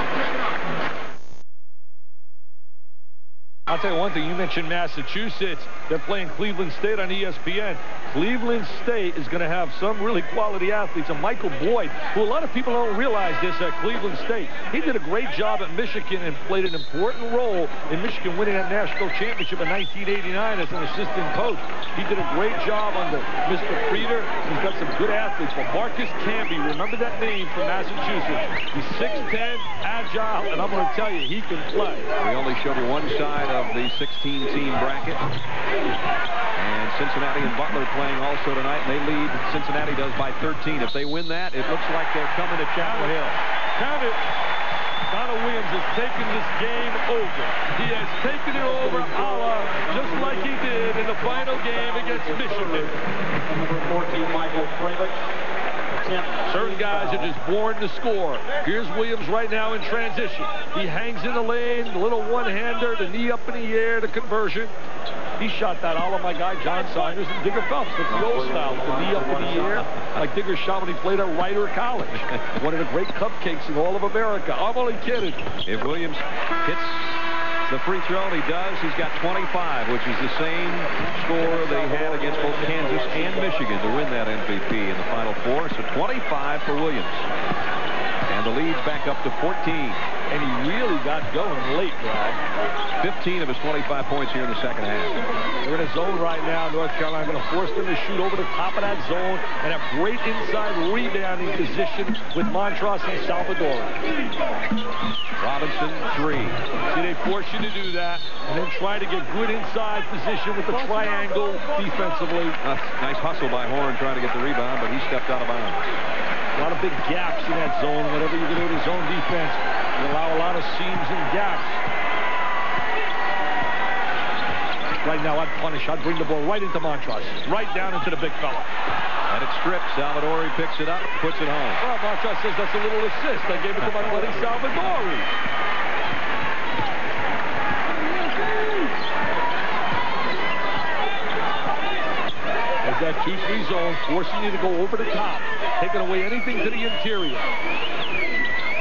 I'll tell you one thing. You mentioned Massachusetts. They're playing Cleveland State on ESPN. Cleveland State is going to have some really quality athletes. And Michael Boyd, who a lot of people don't realize this at Cleveland State, he did a great job at Michigan and played an important role in Michigan winning that national championship in 1989 as an assistant coach. He did a great job under Mr. Frieder. He's got some good athletes. But Marcus Camby, remember that name from Massachusetts. He's 6'10", agile, and I'm going to tell you, he can play. We only showed you one side of the 16-team bracket. And Cincinnati and Butler playing also tonight, and they lead. Cincinnati does by 13. If they win that, it looks like they're coming to Chapel Hill. Count it. Donald Williams has taken this game over. He has taken it over a la just like he did in the final game against Michigan. Number 14, Michael Fralix. Certain guys are just born to score. Here's Williams right now in transition. He hangs in the lane, little one-hander, the knee up in the air, the conversion. He shot that all of my guy John Saunders and Digger Phelps. That's the old style, the knee up in the air, like Digger shot when he played at Rider College. One of the great cupcakes in all of America. I'm only kidding. If Williams hits the free throw, and he does. He's got 25, which is the same score they had against both Kansas and Michigan to win that MVP in the Final Four. So 25 for Williams. And the lead's back up to 14. And he really got going late, Brad. 15 of his 25 points here in the second half. They're in a zone right now. North Carolina going to force them to shoot over the top of that zone and have great inside rebounding position with Montross and Salvadori. Robinson, three. See, they force you to do that and then try to get good inside position with the triangle defensively. Nice hustle by Horn trying to get the rebound, but he stepped out of bounds. A lot of big gaps in that zone. Whatever you can do to zone defense, you allow a lot of seams and gaps. Right now, I'd punish. I'd bring the ball right into Montross. Right down into the big fella. And it's stripped. Salvadori picks it up, puts it home. Well, Montross says that's a little assist. I gave it to my buddy Salvadori. As that 2-3 zone forcing you to go over the top, taking away anything to the interior.